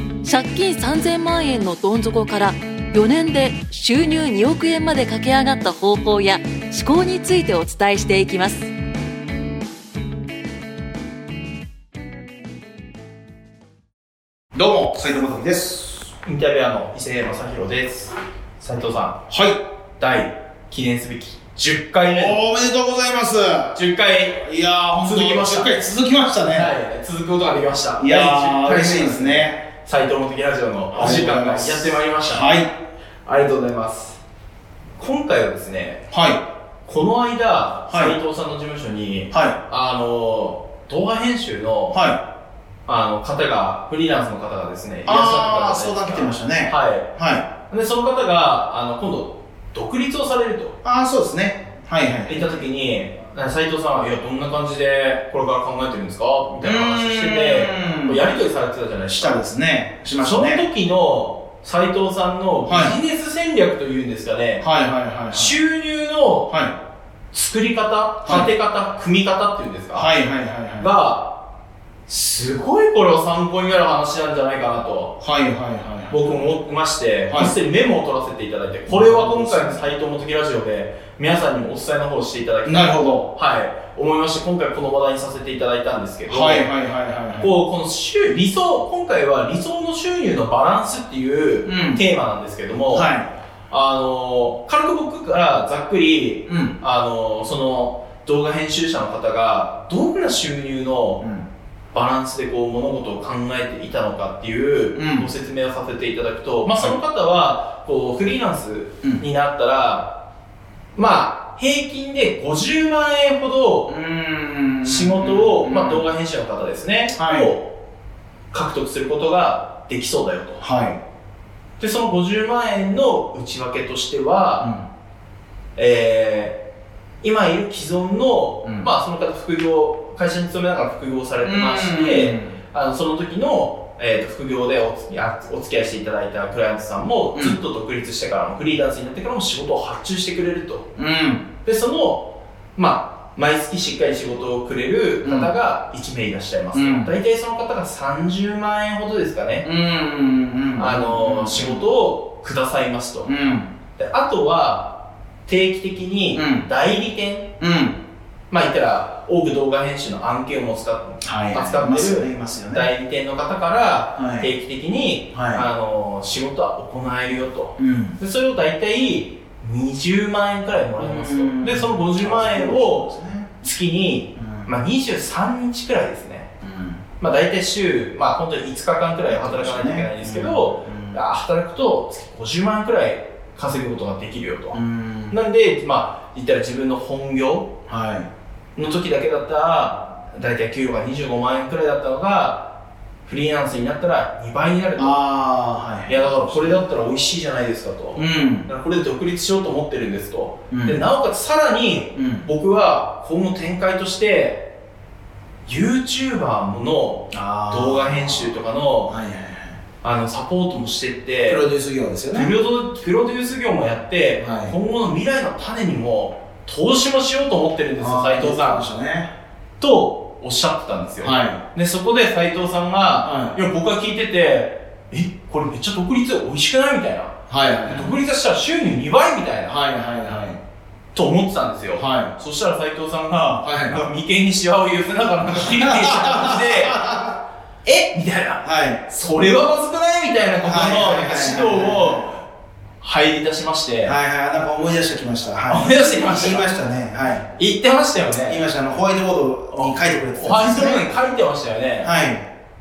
借金3000万円のどん底から4年で収入2億円まで駆け上がった方法や思考についてお伝えしていきますどうも、斉藤まさです。インタビュアーの伊勢正弘です。斉藤さん、はい。第記念すべき10回目の。おめでとうございます。 10回、いやー、続きましたしっかり続きましたね。はい、続くことができました。い、やー、嬉しいですね。ね。斉藤元木ラジオのお時間がやってまいりました。はい。ありがとうございます。今回はですね、はこのは間、い斉藤さんの事務所にい。、はあの、動画編集の、い。はあの方が、フリーランスの方がですね、い。いらっしあー、ゃった相方が談来てましたね。はい。はい。で、その方が、あの、今度、独立をされると。あー、そうですね。はいはい。行った時に斎藤さんは「いやどんな感じでこれから考えてるんですか?」みたいな話してうーんてやり取りされてたじゃないですしたかですね。しましそたのね。時の斎藤さんのはいビジネス戦略というんですかね、はいはいはいはい。収入のは作り方、い立て方、組み方っていうんですか、い。はいはいはいはい。はいがすごいこれは参考になる話なんじゃないかなとはいはいはい。僕も思いまして、はい実際にメモを取らせていただいてこれは今回の斎藤元木ラジオで皆さんにもお伝えの方をしていただきたいなるほはい、思いまして今回この話題にさせていただいたんですけど、ど。はいはいはいはいはい。こうこの収理想今回は理想の収入のバランスっていううんテーマなんですけども、はあの軽く僕からざっくい。りうん。あのその動画編集者の方がどんな収入うのんバランスでこう物事を考えていたのかっていううんご説明をさせていただくと、まあ、はいその方はこうフリーランスうんになったら、まあ平均で50万円ほどうーん。仕事を、まあ、動画。画編集の方ですね、はいを獲得することができそうだよとはい。でその50万円の内訳としては、えー今いる既存の、うんまあ、その方副業会社に勤めながら副業をされてまして、あのその時の、えーと副業でお付きあお付き合いしていただいたクライアントさんも、うんずっと独立してからもフリーランスになってからも仕事を発注してくれるとうん。うん。でそのまあ毎月しっかり仕事をくれる方が1名いらっしゃいます、うん大体その方が30万円ほどですかね、うん。あのうん仕事をくださいますと、うん。であとは定期的にうん代理店、うん。まあ言ったら多く動画編集の案件を持つかは扱っいまてるすよね、いますよね。代理店の方からはい。定期的に、はいあの仕事は行えるよとうん。でそれを大体20万円くらいもらえますうんとでその50万円をそうですね、月にうんまあ、23日くらいですね、うんまあ、大体週、まあ、本当に5日間くらい働かないといけないんですけど、、うんあ働くと月50万円くらい稼ぐことができるよと、うん。なんで、まあ、言ったら自分の本業はの時だけだったら大体給与が25万円くらいだったのがフリーランスになったら2倍になるい。とああ、はい。いやだからこれだったら美味しいじゃないですかと、うんだ。からこれで独立しようと思ってるんですと、うんでなおかつさらにうん。僕は今後展開として YouTuber のあー動画編集とかのはいはいはい。あのサポートもしてっプてロデュース業ですよプね。ロドプロデュース業もやって、はい今後の未来の種にも投資もしようと思ってるんですよあー斉藤さんそうでしたね。とおっしゃってたんですよ、はでそこで斉藤さんが、はい。い、や僕が聞いててえこれめっちゃ独立美味しくないみたいないはいはい。独立したら収入2倍みたいな、はいはいはい。と思ってたんですよ、はそしたら斉藤さんが、はいなんか眉間にシワを寄せながらなんかキリキリした感じでえみたいなはい。それはまずくないみたいなことのはいなんか指導を入り出しまして、はいはい。なんか思い出してきました。はい。思い出してきました言いましたね。はい。言ってましたよ言いねました。あの、ホワイトボードに書いてくれてお話たしんですするねのに書いてましたよね、はい。